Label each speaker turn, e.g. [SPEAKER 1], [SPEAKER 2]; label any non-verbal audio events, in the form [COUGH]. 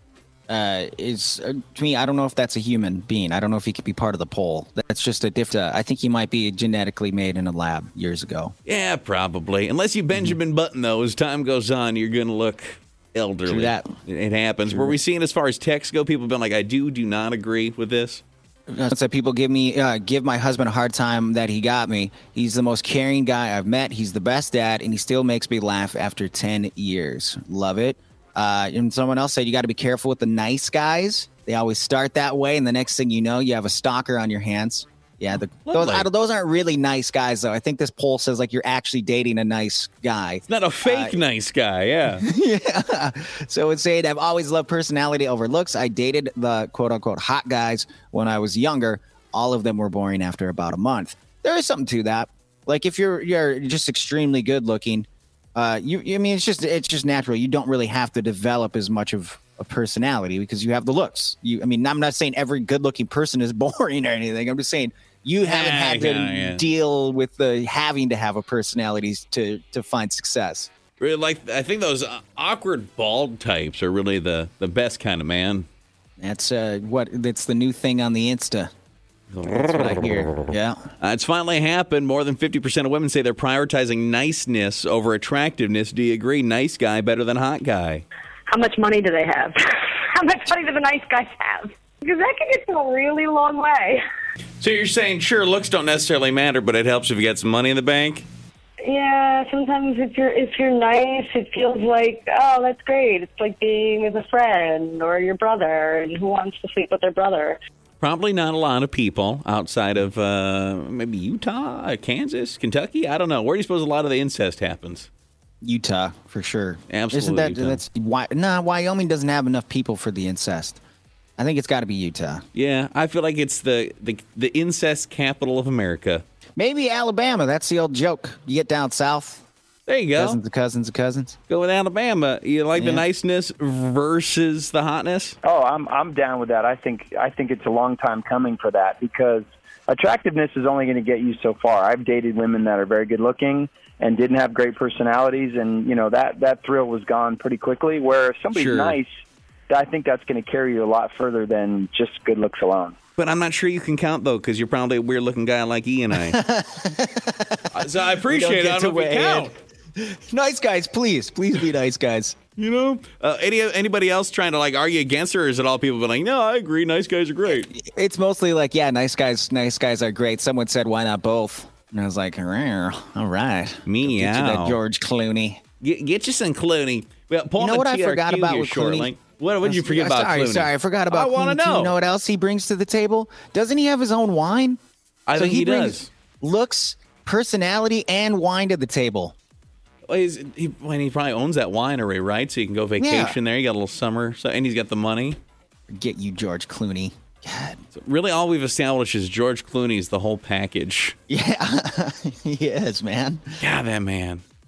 [SPEAKER 1] uh, is uh, to me. I don't know if that's a human being. I don't know if he could be part of the poll. That's just a diff. Uh, I think he might be genetically made in a lab years ago.
[SPEAKER 2] Yeah, probably. Unless you Benjamin Button, though, as time goes on, you're going to look elderly.
[SPEAKER 1] True that.
[SPEAKER 2] It, happens. Were we seeing as far as texts go? People have been like, I do, do not agree with this.
[SPEAKER 1] That's that people give me uh, give my husband a hard time that he got me. He's the most caring guy I've met. He's the best dad, and he still makes me laugh after ten years. Love it. Uh, and someone else said you got to be careful with the nice guys. They always start that way, and the next thing you know, you have a stalker on your hands. Yeah, the, those, those aren't really nice guys, though. I think this poll says like you're actually dating a nice guy.
[SPEAKER 2] It's not a fake nice guy. Yeah. [LAUGHS]
[SPEAKER 1] yeah. So it's saying I've always loved personality over looks. I dated the quote unquote hot guys when I was younger. All of them were boring after about a month. There is something to that. Like if you're you're just extremely good looking, uh, you I mean it's just it's just natural. You don't really have to develop as much of a personality because you have the looks. You I mean I'm not saying every good looking person is [LAUGHS] boring or anything. I'm just saying you haven't
[SPEAKER 2] Yeah,
[SPEAKER 1] had to
[SPEAKER 2] yeah, yeah.
[SPEAKER 1] deal with the having to have a personality to to find success.
[SPEAKER 2] Really, like I think those uh, awkward bald types are really the the best kind of man.
[SPEAKER 1] That's uh, what that's the new thing on the Insta. That's what I hear. [LAUGHS] Yeah.
[SPEAKER 2] Uh, it's finally happened. More than 50% of women say they're prioritizing niceness over attractiveness. Do you agree? Nice guy better than hot guy.
[SPEAKER 3] How much money do they have? [LAUGHS] How much money do the nice guys have? Because that can get you a really long way.
[SPEAKER 2] So you're saying, sure, looks don't necessarily matter, but it helps if you get some money in the bank?
[SPEAKER 3] Yeah, sometimes if you're if you're nice, it feels like oh that's great. It's like being with a friend or your brother, and who wants to sleep with their brother.
[SPEAKER 2] Probably not a lot of people outside of uh, maybe Utah, uh, Kansas, Kentucky. I don't know. Where do you suppose a lot of the incest happens?
[SPEAKER 1] Utah for sure.
[SPEAKER 2] Absolutely
[SPEAKER 1] Isn't that
[SPEAKER 2] Utah.
[SPEAKER 1] that's why? Nah, Wyoming doesn't have enough people for the incest. I think it's got to be Utah.
[SPEAKER 2] Yeah, I feel like it's the, the the incest capital of America.
[SPEAKER 1] Maybe Alabama. That's the old joke. You get down south,
[SPEAKER 2] There you go.
[SPEAKER 1] cousins of cousins of cousins.
[SPEAKER 2] Go with Alabama. You like the niceness versus the hotness?
[SPEAKER 4] Oh, I'm I'm down with that. I think I think it's a long time coming for that because attractiveness is only going to get you so far. I've dated women that are very good looking and didn't have great personalities, and you know that that thrill was gone pretty quickly. Where if somebody's
[SPEAKER 2] Sure.
[SPEAKER 4] nice, I think that's going to carry you a lot further than just good looks alone.
[SPEAKER 2] But I'm not sure you can count though, because you're probably a weird looking guy like E and I. [LAUGHS] so I appreciate it. I don't know if count.
[SPEAKER 1] Nice guys, please, please be nice guys.
[SPEAKER 2] You know, uh, any anybody else trying to like argue against her, or is it all people being like, no, I agree, nice guys are great.
[SPEAKER 1] It's mostly like, yeah, nice guys, nice guys are great. Someone said, why not both? And I was like, "Rrr, all right. Get you
[SPEAKER 2] Meow.
[SPEAKER 1] George Clooney.
[SPEAKER 2] Get, get you some Clooney. Well, pull
[SPEAKER 1] You know what I forgot about
[SPEAKER 2] here
[SPEAKER 1] with
[SPEAKER 2] shortly.
[SPEAKER 1] Clooney?
[SPEAKER 2] What would you forget about
[SPEAKER 1] sorry,
[SPEAKER 2] Clooney?
[SPEAKER 1] Sorry, I forgot about
[SPEAKER 2] I want
[SPEAKER 1] Clooney,
[SPEAKER 2] to know.
[SPEAKER 1] You know what else he brings to the table? Doesn't he have his own wine?
[SPEAKER 2] I think he,
[SPEAKER 1] brings
[SPEAKER 2] does.
[SPEAKER 1] looks, personality, and wine to the table.
[SPEAKER 2] Well, he's, he, when he probably owns that winery, right? So you can go vacation there. You got a little summer, so and he's got the money.
[SPEAKER 1] Get you, George Clooney. God.
[SPEAKER 2] So really, all we've established is George Clooney's the whole package.
[SPEAKER 1] Yeah, [LAUGHS] he is, man.
[SPEAKER 2] Yeah, that man.